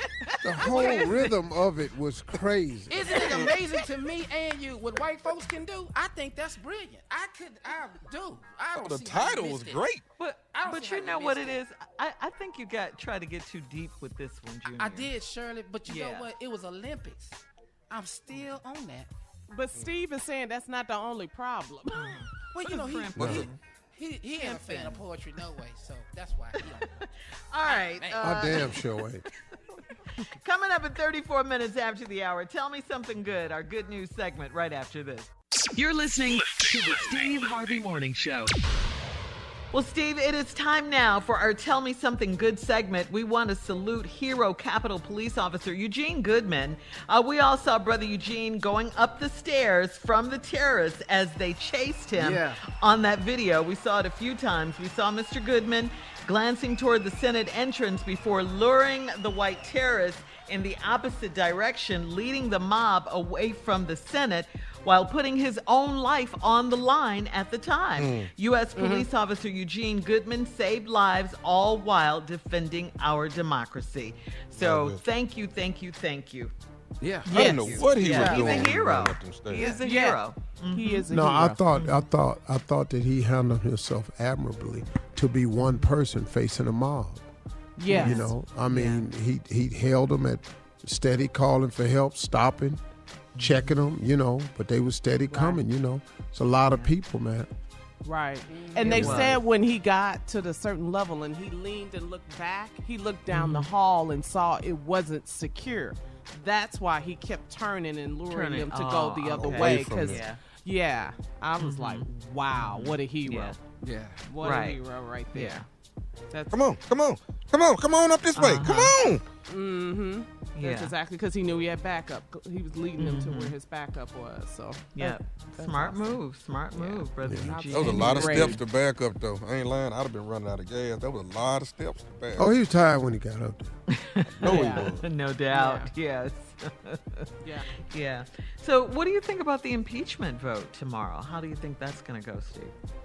The whole rhythm of it was crazy. Isn't it amazing to me and you what white folks can do? I think that's brilliant. I could, I do. I don't the see how title was it. great. But I don't but see how you you know what it it. is. I, I think you got try to get too deep with this one, Junior. I did, Shirley, but you Yeah. know what? It was Olympics. I'm still on that. But Steve is saying that's not the only problem. Well, you know, he, What he, he, he ain't a fan of poetry no way, so that's why. He. All right. Uh, I damn sure ain't. Coming up at 34 minutes after the hour, tell me something good. Our good news segment right after this. You're listening to the Steve Harvey Morning Show. Well, Steve, it is time now for our Tell Me Something Good segment. We want to salute hero Capitol Police Officer Eugene Goodman. Uh, we all saw Brother Eugene going up the stairs from the terrorists as they chased him Yeah. on that video. We saw it a few times. We saw Mr. Goodman glancing toward the Senate entrance before luring the white terrorists in the opposite direction, leading the mob away from the Senate while putting his own life on the line at the time. Mm. U.S. Mm-hmm. Police Officer Eugene Goodman saved lives all while defending our democracy. So thank you, thank you, thank you. Yeah. I don't know what he Yeah. was He's a hero. ran up them stairs. He is a Yeah. hero. He is a No, hero. I thought, I thought, I thought that he handled himself admirably to be one person facing a mob. Yes. You know, I mean, he he held them at steady, calling for help, stopping, checking them. You know, but they were steady coming. You know, it's a lot of people, man. Right. And It they was. said when he got to the certain level and he leaned and looked back, he looked down the mm-hmm. hall and saw it wasn't secure. That's why he kept turning and luring Turning. them to Oh, go the other okay. way. Because, yeah, Yeah. I was like, wow, what a hero. Yeah. Yeah. What Right. a hero right there. Yeah. That's, Come on, come on, come on, come on up this way. Come on. Mm-hmm. That's exactly because he knew he had backup. He was leading them to where his backup was. So Yeah. that- Smart awesome. move. Smart move, brother Yeah. That was a lot of Great. steps to back up, though. I ain't lying. I'd have been running out of gas. That was a lot of steps to back. Oh, he was tired when he got up there. no, Yeah. he was. no doubt. Yes. Yeah. yeah. So, what do you think about the impeachment vote tomorrow? How do you think that's going to go, Steve?